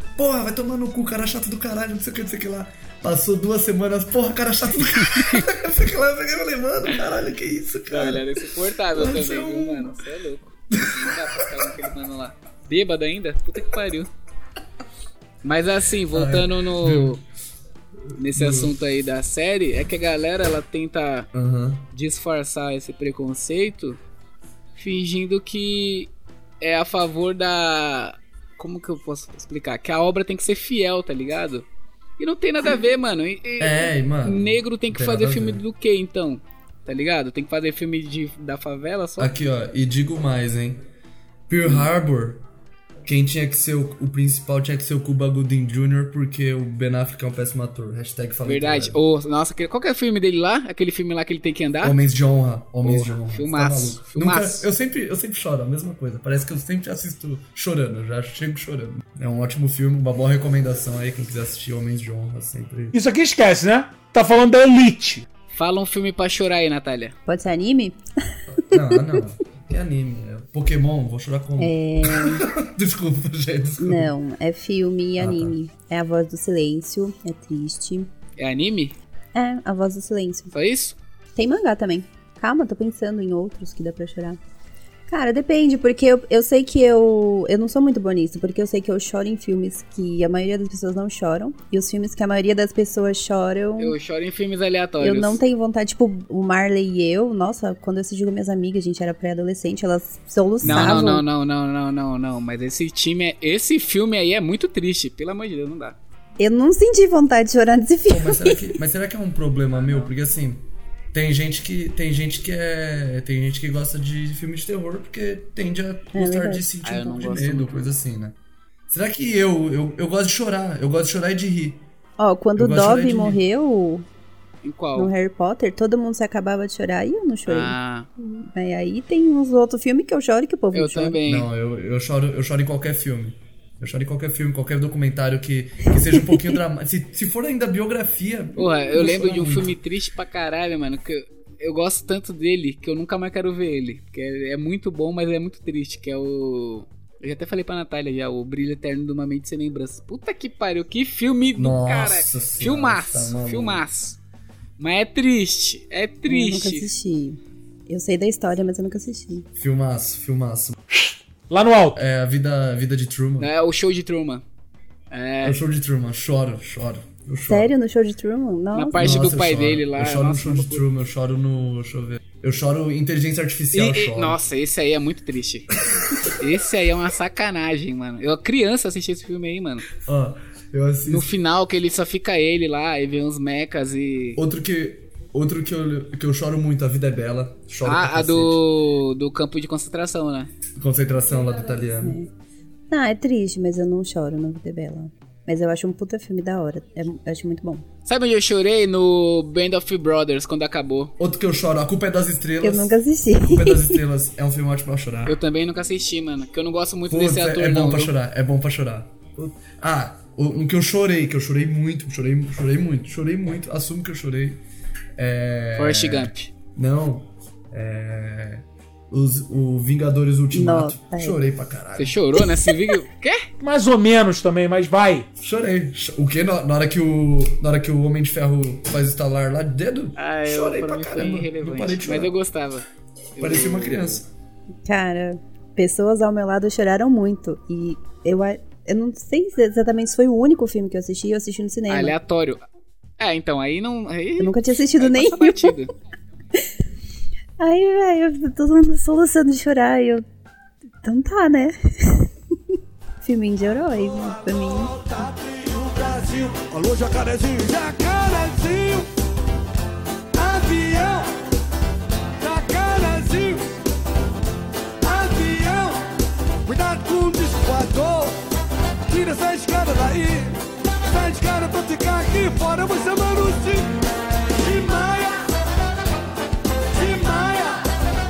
Porra, vai tomar no cu, cara chato do caralho, não sei o que, não sei o que lá. Passou duas semanas, porra, cara chato do caralho, não sei o que lá. Eu falei, mano, caralho, que isso, Não, ele cara. era insuportável Mas também, é viu, Tá. um- mano? Você é louco. Não dá pra ficar com aquele mano lá. Bêbado ainda? Puta que pariu. Mas assim, voltando no. Nesse assunto aí da série, é que a galera ela tenta Aham. disfarçar esse preconceito fingindo que é a favor da. Como que eu posso explicar? Que a obra tem que ser fiel, tá ligado? E não tem nada a ver, mano. E- e- É, e, mano. Negro tem não que tem fazer nada a filme ver. do que então? Tá ligado? Tem que fazer filme de, da favela só? Aqui, ó, e digo mais, hein? Pearl Harbor, quem tinha que ser o, o principal tinha que ser o Cuba Gooding Jr., porque o Ben Affleck é um péssimo ator. Hashtag falei É Verdade. pra Ou, nossa, aquele- qual que é o filme dele lá? Aquele filme lá que ele tem que andar? Homens de honra. Homens Ah? Porra, de honra. Você tá filmaço, maluco? filmaço. Nunca- eu, sempre, eu sempre choro, a mesma coisa. Parece que eu sempre assisto chorando, eu já chego chorando. É um ótimo filme, uma boa recomendação aí, quem quiser assistir Homens de Honra sempre. Isso aqui esquece, né? Tá falando da elite. Fala um filme pra chorar aí, Natália. Pode ser anime? Não, ah, não. É anime. é Pokémon, vou chorar como? É... Desculpa, gente. Desculpa. Não, é filme Uhum. e Ah, tá. anime. É a voz do silêncio, é triste. É anime? É, a voz do silêncio. Só isso? Tem mangá também. Calma, tô pensando em outros que dá pra chorar. Cara, depende, porque eu, eu sei que eu. Eu não sou muito boa nisso, porque eu sei que eu choro em filmes que a maioria das pessoas não choram. E os filmes que a maioria das pessoas choram. Eu choro em filmes aleatórios. Eu não tenho vontade, tipo, o Marley e eu, nossa, quando eu assisti com minhas amigas, a gente era pré-adolescente, elas Não, soluçavam. não, não, não, não, não, não, não. Mas esse time, é- esse filme aí é muito triste. Pelo amor de Deus, não dá. Eu não senti vontade de chorar nesse filme. Mas será, que, mas será que é um problema meu? Porque assim, tem gente que tem gente que é, tem gente que gosta de filme de terror porque tende a gostar verdade. de sentir Ah, eu um pouco não de gosto medo, muito. coisa assim, né? Será que eu, eu eu gosto de chorar? Eu gosto de chorar e de rir. Ó, quando Eu o gosto de chorar Dobby de mim. morreu Em qual? no Harry Potter, todo mundo se acabava de chorar e eu não chorei. Ah. Aí, aí tem uns outros filmes que eu choro e que o povo não chora. Não, eu, eu choro, eu choro em qualquer filme. Eu choro em qualquer filme, qualquer documentário que, que seja um pouquinho dramático. Se, se for ainda biografia. Porra, eu vou lembro chorar de um muito. filme triste pra caralho, mano. Que eu, eu gosto tanto dele que eu nunca mais quero ver ele. Porque é, é muito bom, mas é muito triste. Que é o. Eu já até falei pra Natália já, o Brilho Eterno de uma Mente Sem Lembranças. Puta que pariu, que filme do Nossa cara. Senhora, tá Filmaço, maluco. filmaço. Mas é triste, é Eu nunca triste. assisti. Eu sei da história, mas eu nunca assisti. Filmaço, filmaço. Lá no alto. É a vida, a vida de Truman. É o show de Truman. É. É o show de Truman, choro, choro. Eu choro. Sério, no show de Truman? Nossa. Na parte Nossa, do eu pai choro. dele lá. Eu choro nossa, no show de Truman, eu choro no. Deixa eu ver. Eu choro inteligência artificial, eu E- e- choro. nossa, esse aí é muito triste. esse aí é uma sacanagem, mano. Eu criança assisti esse filme aí, mano. Ó, Ah, eu assisto. No final, que ele só fica ele lá e vê uns mechas e. Outro que. Outro que eu, que eu choro muito, A Vida é Bela. Choro ah, pra a do. do campo de concentração, né? cacete. Concentração lá do italiano. Ah, é triste, mas eu não choro no Vida é Bela. Mas eu acho um puta filme da hora. É- eu acho muito bom. Sabe onde eu chorei? No Band of Brothers, quando acabou. Outro que eu choro, A Culpa é das Eu Estrelas. nunca assisti. A Culpa é das Estrelas é um filme ótimo pra chorar. Eu também nunca assisti, mano. Que eu não gosto muito Putz, desse é, ator, é bom não. pra viu? chorar, é bom pra chorar. Putz. Ah, o- um que eu chorei, que eu chorei muito, chorei, chorei muito, chorei muito, assumo que eu chorei. É... Forrest Gump. Não. É. Os, o Vingadores Ultimato. Nossa, é. Chorei pra caralho. Você chorou, né? Você viu? que- Quê? Mais ou menos também, mas vai. Chorei. Ch- O que? Na, na hora que o. Na hora que o Homem de Ferro faz estalar lá de dedo? Ah, eu, chorei pra pra mim foi caramba. Não irrelevante. parei de Mas chorar. eu gostava. Parecia Eu- uma criança. Cara, pessoas ao meu lado choraram muito. E eu, a- eu não sei se exatamente se foi o único filme que eu assisti. Eu assisti no cinema. Aleatório. É, então, aí não. Aí, Eu nunca tinha assistido aí nem. passa batido. Aí, velho, eu todo mundo soluçando de chorar. e eu. Então tá, né? Filminho de herói, né, pra mim. Brasil, alô jacarezinho, jacaré.